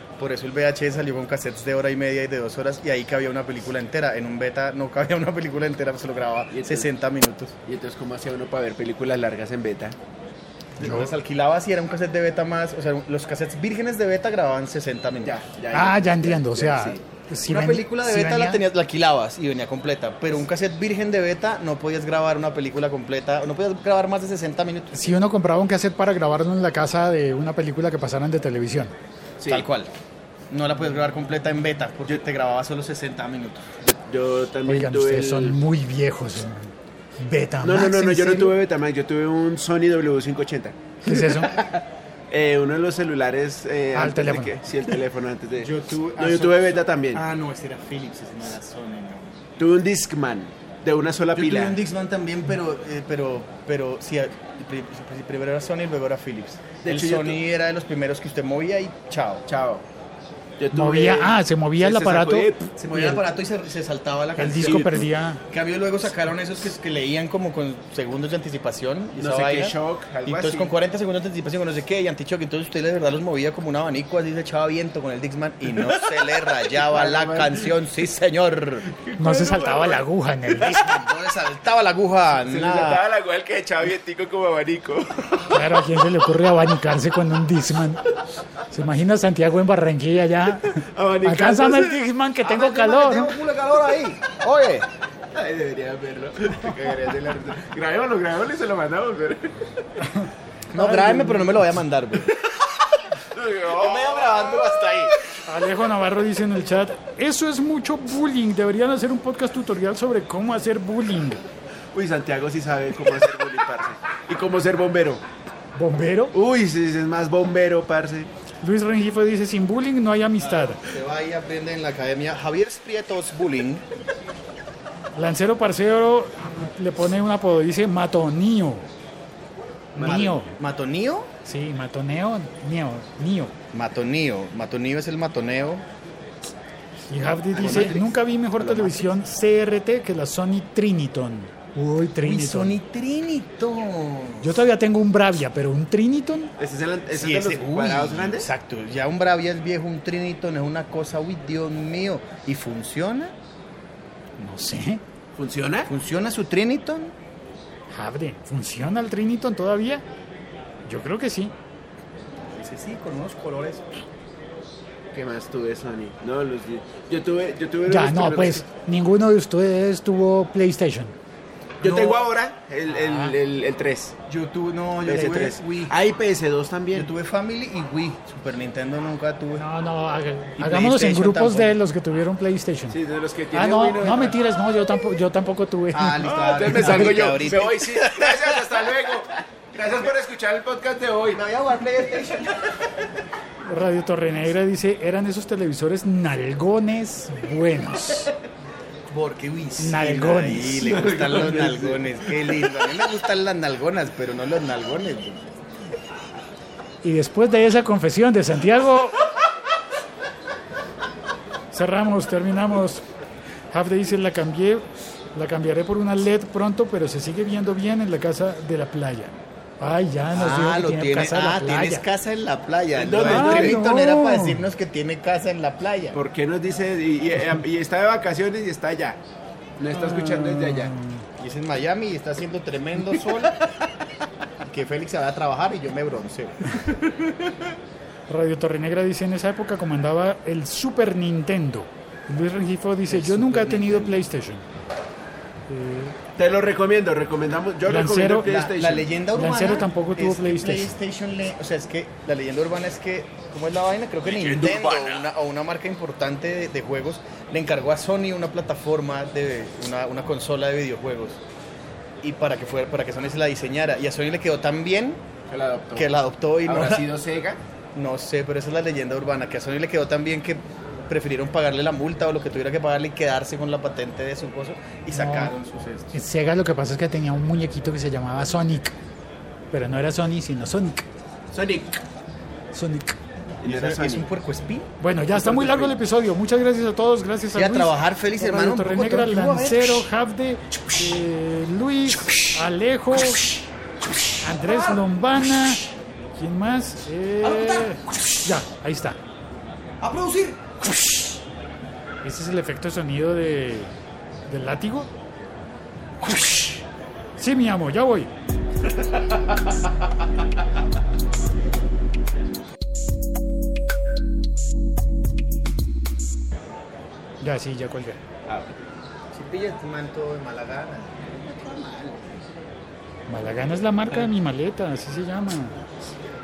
Por eso el VHS salió con cassettes de hora y media y de dos horas y ahí cabía una película entera. En un beta no cabía una película entera, se lo grababa Y entonces- 60 minutos. Y entonces, ¿cómo hacía uno para ver películas largas en beta? Entonces alquilabas y era un cassette de beta más, o sea, los cassettes vírgenes de beta grababan 60 minutos. Ya, Ah, ya entiendo. O sea, sí. si una película de si beta la tenías, la alquilabas y venía completa, pero un cassette virgen de beta no podías grabar una película completa, no podías grabar más de 60 minutos. Si uno compraba un cassette para grabarlo en la casa de una película que pasaran de televisión. Sí. Tal cual. No la podías grabar completa en beta porque te grababa solo 60 minutos. Yo también Oigan, tuve ustedes el- son muy viejos. Betamax. No, no, no, no ¿en yo no serio? tuve Betamax, yo tuve un Sony W580. ¿Qué es eso? Eh, uno de los celulares eh, Ah, el teléfono. que- sí, el teléfono antes de. Yo tuve- no, yo tuve beta también. Ah, no, ese era Philips, ese no era Sony, no. Tuve un Discman de una sola Yo pila. tuve un Dixman también, pero, eh, pero, pero sí, pri- primero era Sony y luego era Philips. De el hecho, yo Sony tu- era de los primeros que usted movía y chao. Chao. Yo tuve- Movía, ah, se movía el se aparato. Se movía el aparato y se, se saltaba la El canción. disco perdía. En cambio luego sacaron esos que, que leían como con segundos de anticipación. y No sé qué shock, algo Y entonces así. con 40 segundos de anticipación, con no sé qué, y antichoque. Entonces usted de verdad los movía como un abanico, así se echaba viento con el Dixman y no se le rayaba la canción. Sí, señor. No se saltaba la aguja en el disco. No le saltaba la aguja. Se le nada. saltaba la el que echaba vientico como abanico. Claro, ¿a quién se le ocurre abanicarse con un Discman? ¿Se imagina Santiago en Barranquilla ya? Abanicándose. Alcánzame el Discman que tengo calor. Tengo culo de calor ahí. Oye. Ay, debería verlo. Grabémoslo, grabémoslo y se lo mandamos. Pero... No, grábeme, pero no me lo voy a mandar, güey. Yo me voy grabando hasta ahí. Alejo Navarro dice en el chat, eso es mucho bullying, deberían hacer un podcast tutorial sobre cómo hacer bullying. Uy, Santiago sí sabe cómo hacer bullying, parce. Y cómo ser bombero. ¿Bombero? Uy, sí, es más bombero, parce. Luis Rengifo dice, sin bullying no hay amistad. Se va y aprende en la academia Javier Sprietos Bullying. Lancero Parcero le pone un apodo, dice Matonío. Mío. ¿Matonío? Sí, Matoneo, Neo, Nio. Matonío. Matonío es el matoneo. Y Javdi dice, nunca vi mejor televisión CRT que la Sony Triniton. Uy, Uy, Triniton. Sony Triniton. Yo todavía tengo un Bravia, pero un Triniton, ¿Ese es el, ese Sí, es de ese- los uy, cuadrados grandes? Exacto. Ya un Bravia es viejo, un Triniton es una cosa, uy, Dios mío. ¿Y funciona? no sé. ¿Funciona? ¿Funciona su Triniton? Javde, ¿funciona el Triniton todavía? Yo creo que sí. Sí, sí, con unos colores. ¿Qué más tuve, Sony? No, los yo tuve, yo tuve Ya, los no, primeros- pues ninguno de ustedes tuvo PlayStation. Yo No. tengo ahora el, el, Ah. el, el 3. Yo tuve, no, yo tuve PS3. Wii. Hay PS2 también. Yo tuve Family y Wii. Super Nintendo nunca tuve. No, no, haga- hagámonos en grupos de los que tuvieron PlayStation. Sí, de los que ah, tienen no, Wii, no mentiras, no, yo tampoco, yo tampoco tuve. Ah, listo. Ah, entonces me salgo yo. ahorita. Me voy, sí. Gracias, hasta luego. Gracias por escuchar el podcast de hoy. Me voy a jugar PlayStation. Radio Torrenegra dice, eran esos televisores nalgones buenos. Porque, uy, sí, Nalgones. ahí le gustan los nalgones. Qué lindo. A mí me gustan las nalgonas, pero no los nalgones. Y después de esa confesión de Santiago, cerramos, terminamos. Half dice, la cambié, la cambiaré por una LED pronto, pero se sigue viendo bien en la casa de la playa. Ay, ya nos Ah, lo tiene tiene. casa en la Ah, tienes playa. casa en la playa. ¿En No, el no. era para decirnos que tiene casa en la playa. ¿Por qué nos dice? Y, y- y está de vacaciones y está allá. No está escuchando desde allá. Y es en Miami y está haciendo tremendo sol. que Félix se va a trabajar y yo me bronceo. Radio Torrenegra dice, en esa época comandaba el Super Nintendo. Luis Rengifo dice, yo nunca he tenido PlayStation. Te lo recomiendo, recomendamos. Yo Lancero, recomiendo La, PlayStation. la leyenda urbana. Lancero tampoco tuvo es que PlayStation. PlayStation le- o sea, es que la leyenda urbana es que, ¿cómo es la vaina? Creo que Leyenda Nintendo una- o una marca importante de, de juegos le encargó a Sony una plataforma de una, una consola de videojuegos y para que fuera para que Sony se la diseñara y a Sony le quedó tan bien Que la adoptó. que la adoptó y no ¿Habrá la- sido Sega? no sé, pero esa es la leyenda urbana que a Sony le quedó tan bien que prefirieron pagarle la multa o lo que tuviera que pagarle y quedarse con la patente de su coso y sacaron sus estos. En Sega lo que pasa es que tenía un muñequito que se llamaba Sonic. Pero no era Sony, sino Sonic. Sonic. Sonic. Y no era ¿Es un Sonic. puerco espín? Bueno, ya está muy largo el episodio. Muchas gracias a todos. Gracias a Sí, a Luis. trabajar, feliz, hermano, Radio un poco Torrenegra, tranquilo, a ver. Lancero, Javde, eh, Luis, Alejo, Andrés Lombana. ¿Quién más? Eh, ya, ahí está. ¡A producir! Ese es el efecto de sonido de, del látigo. Sí, mi amo, ya voy. Ya, sí, ya colgué. Ah, Si pillas tu manto de mala gana. Malagana es la marca de mi maleta, así se llama.